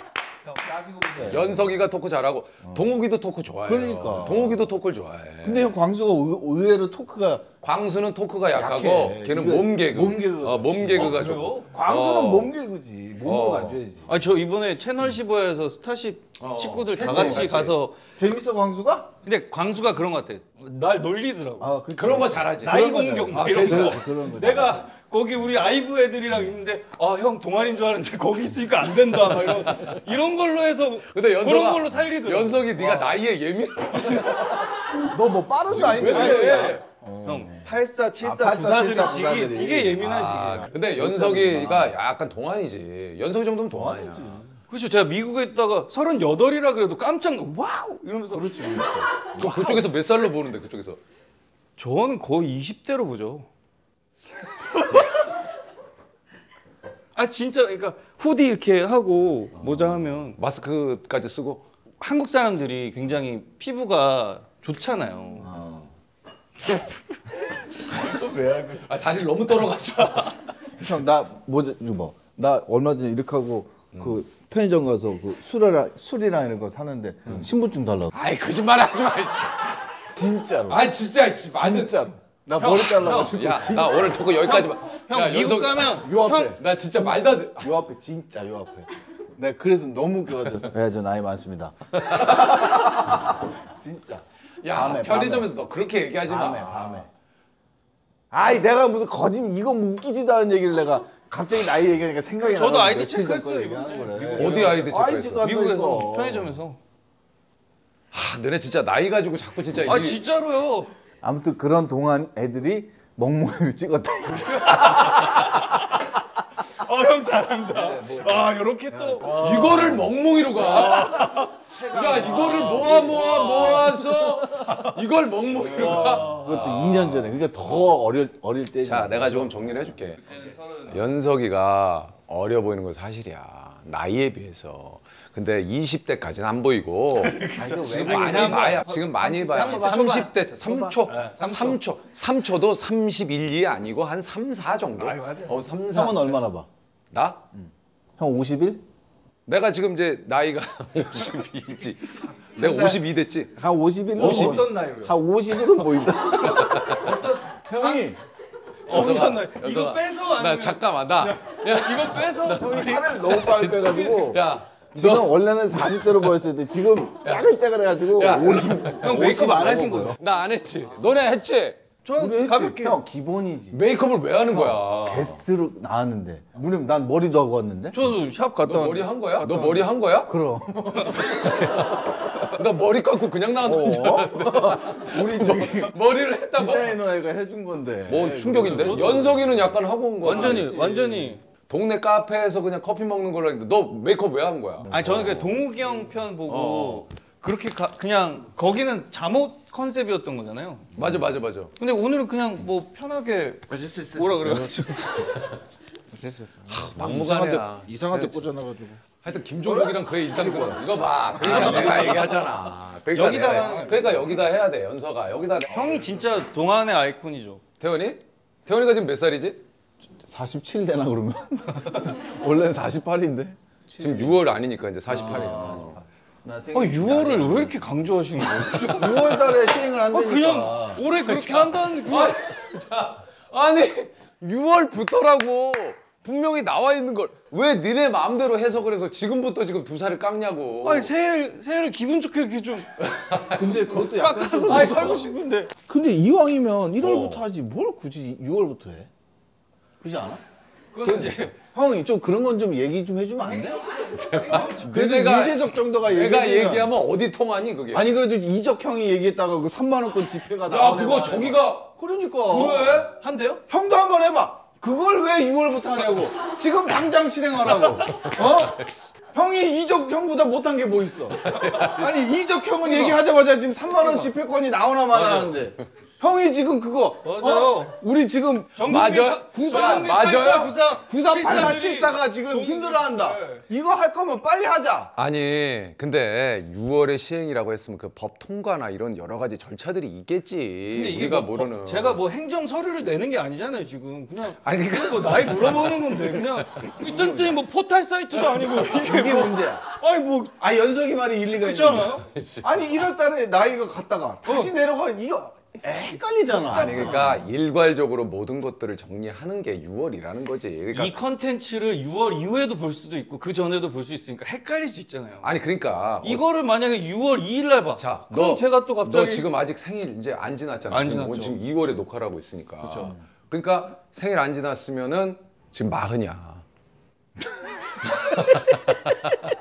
보세요. 연석이가 토크 잘하고 동욱이도 토크 좋아해요. 그러니까. 동욱이도 토크를 좋아해. 근데 형 광수가 의, 의외로 토크가 광수는 토크가 약하고 약해. 걔는 이게 몸 개그. 몸 개그가 어, 몸 좋지. 개그가 어, 좋고. 광수는 어. 몸 개그지. 몸도 어. 가져야지. 아 저 이번에 채널 15에서 스타쉽 식구들 다 했지, 같이 같이. 가서 재밌어 광수가? 근데 광수가 그런 것 같아. 날 놀리더라고. 아, 그치. 그런 거 잘하지. 나이 그런 공격. 막 아, 이런 거. 그런 거. 내가 거기 우리 아이브 애들이랑 있는데 아 형 동아리인 줄 알았는데 거기 있으니까 안 된다 막 이런 이런 걸로 해서 근데 연석아, 그런 걸로 살리더라고. 연석이 네가 나이에 예민. 너 뭐 빠른 거 아닌데? 왜 그래? 형 84, 74, 아, 84, 74 94 들이 구사들이. 되게, 되게 예민하시. 아, 근데 연석이가 약간 동안이지. 연석이 정도면 동안이야. 그렇죠. 제가 미국에 있다가 38이라 그래도 깜짝 놀- 와우 이러면서 그렇지. 그럼 그쪽에서 몇 살로 보는데 그쪽에서? 저는 거의 20대로 보죠. 아 진짜 그러니까 후디 이렇게 하고 모자 하면 마스크까지 쓰고 한국 사람들이 굉장히 피부가 좋잖아요. 아 다리를 너무 떨어가지고 형 나 뭐지 이거 봐. 나 얼마 전에 이렇게 하고 그 편의점 가서 그 술이랑 술이랑 이런 거 사는데 신분증 달라고. 아이 거짓말 하지 마 진짜로. 아 진짜 씨, 완전 진짜로. 나 머리 잘라가지고. 야나 오늘 토크 여기까지만 형 야, 미국 가면 요 앞에. 나 진짜 말도 안 돼. 요 앞에 진짜 요 앞에. 내가 그래서 너무 웃겨가지고. 네, 저 나이 많습니다. 진짜. 야 밤에, 편의점에서 너 그렇게 얘기하지 마 밤에 밤에. 아이 내가 무슨 거짓 이거 뭐 웃기지도 않은 얘기를 내가 갑자기 나이 얘기하니까 생각이 나. 저도 아이디 체크했어요, 어디 아이디 체크했어? 미국에서. 편의점에서. 아, 너네 진짜 나이 가지고 자꾸 진짜 아 이- 진짜로요. 아무튼 그런 동안 애들이 멍멍이를 찍었다. 이거지. 아형 잘한다. 아 이렇게 또. 이거를 멍멍이로 가. 야 이거를 모아 모아 모아서 이걸 멍멍이로 가. 그것도 2년 전에. 그러니까 더 어릴 어릴 때. 자 내가 조금 정리를 해줄게. 연석이가 어려 보이는 건 사실이야. 나이에 비해서. 근데 20대까지는 안 보이고 지금 많이 봐야 지금 많이 봐야 30대 3초 3초 3초도 31, 2 아니고 한 3, 4 정도. 어, 3, 4. 형은 얼마나 봐? 나? 형 51? 내가 지금 이제 나이가 52지. 내가 52 됐지. 한 51? 어떤 나이로요? 한 50으로 보인다. 형이 어떤 나이? 연석아, 이거 빼서 나 아니면 잠깐만 나. 야, 이거 빼서 형이 살을 너무 빨리 빼가지고 야, 지금 너, 원래는 40대로 보였었는데 지금 짜글짜글해가지고 야. 50. 형 메이크업 안 하신 거죠? 나 안 했지. 너네 했지. 우리 했지? 가볍게. 형 기본이지. 메이크업을 왜 하는 거야? 게스트로 나왔는데 물론 난 머리도 하고 왔는데. 저도 샵 갔다 너 왔는데. 머리 한 거야? 너 머리 한 거야? 그럼 나 머리 감고 그냥 나왔던 줄 알았는데. 우리 저기 머리를 했다고? 디자이너 애가 해준 건데. 뭐 충격인데? 연석이는 약간 하고 온 거야. 완전히 완전히. 동네 카페에서 그냥 커피 먹는 걸로 했는데 너 메이크업 왜 한 거야? 아니 저는 그 동욱이 형 편 보고 어. 그렇게 가, 그냥 거기는 잠옷 컨셉이었던 거잖아요. 맞아 맞아 맞아. 근데 오늘은 그냥 뭐 편하게 뭐라 그래가지고 막무가내야. 이상한 데 꽂아놔가지고. 하여튼 김종국이랑 그의 일당 들어. 이거 봐. 그러니까 내가 얘기하잖아. 그러니까 여기다가 내가- 하는 그러니까 여기다 해야 돼. 연서가 여기다. 형이 진짜 동안의 아이콘이죠. 태원이? 태원이가 지금 몇 살이지? 47 되나 그러면? 원래는 48인데. 지금 6월 아니니까 이제 48이야. 나아 6월을 왜 이렇게 강조하시는 거예요? 6월 달에 시행을 아, 한다니까. 그냥 올해 그렇게 한다는 게 아니, 자, 아니 6월부터라고 분명히 나와 있는 걸 왜 니네 마음대로 해석을 해서 지금부터 지금 두 살을 깎냐고. 아니 새해 새해를 기분 좋게 이렇게 좀 근데 그것도 약간 깎아서 좀- 살고 싶은데. 근데 이왕이면 1월부터 어. 하지 뭘 굳이 6월부터 해? 그렇지 않아? 그건 이제 형이 좀 그런 건 좀 얘기 좀 해주면 안 돼? 그래도 내가- 유재석 정도가 내가 얘기하면 얘기하면 어디 통하니 그게? 아니 그래도 이적 형이 얘기했다가 그 3만 원권 지폐가 야 나오는 그거 거 저기가 그러니까 그래? 한대요? 형도 한번 해봐. 그걸 왜 6월부터 하냐고. 지금 당장 실행하라고. 어? 형이 이적 형보다 못한 게 뭐 있어? 아니 이적 형은 얘기하자마자 지금 3만 원 지폐권이 나오나 마나 하는데 형이 지금 그거 맞아요. 어? 우리 지금 맞아요? 구사 맞아요? 구사 구사 칠사 팔사칠사가 지금 힘들어한다. 이거 할 거면 빨리 하자. 아니 근데 6월에 시행이라고 했으면 그 법 통과나 이런 여러 가지 절차들이 있겠지. 근데 이게 우리가 뭐, 모르는. 제가 뭐 행정 서류를 내는 게 아니잖아요 지금 그냥 아니 그러니까 뭐 나이 물어보는 건데 그냥 뜬뜬이 뭐 포탈 사이트도 아니고 이게 이게 문제야. 아니 뭐 아 연석이 말이 일리가 그렇잖아요. 있잖아. 아니 1월 달에 나이가 갔다가 다시 내려가는 이거 헷갈리잖아. 아니 그러니까 일괄적으로 모든 것들을 정리하는 게 6월이라는 거지. 그러니까 이 컨텐츠를 6월 이후에도 볼 수도 있고 그 전에도 볼 수 있으니까 헷갈릴 수 있잖아요. 아니 그러니까 이거를 만약에 6월 2일 날 봐. 자, 그럼 너, 제가 또 갑자기 너 지금 아직 생일 이제 안 지났잖아. 안 지금, 지났죠. 지금 2월에 녹화를 하고 있으니까. 그렇죠. 그러니까 생일 안 지났으면은 지금 마흔이야.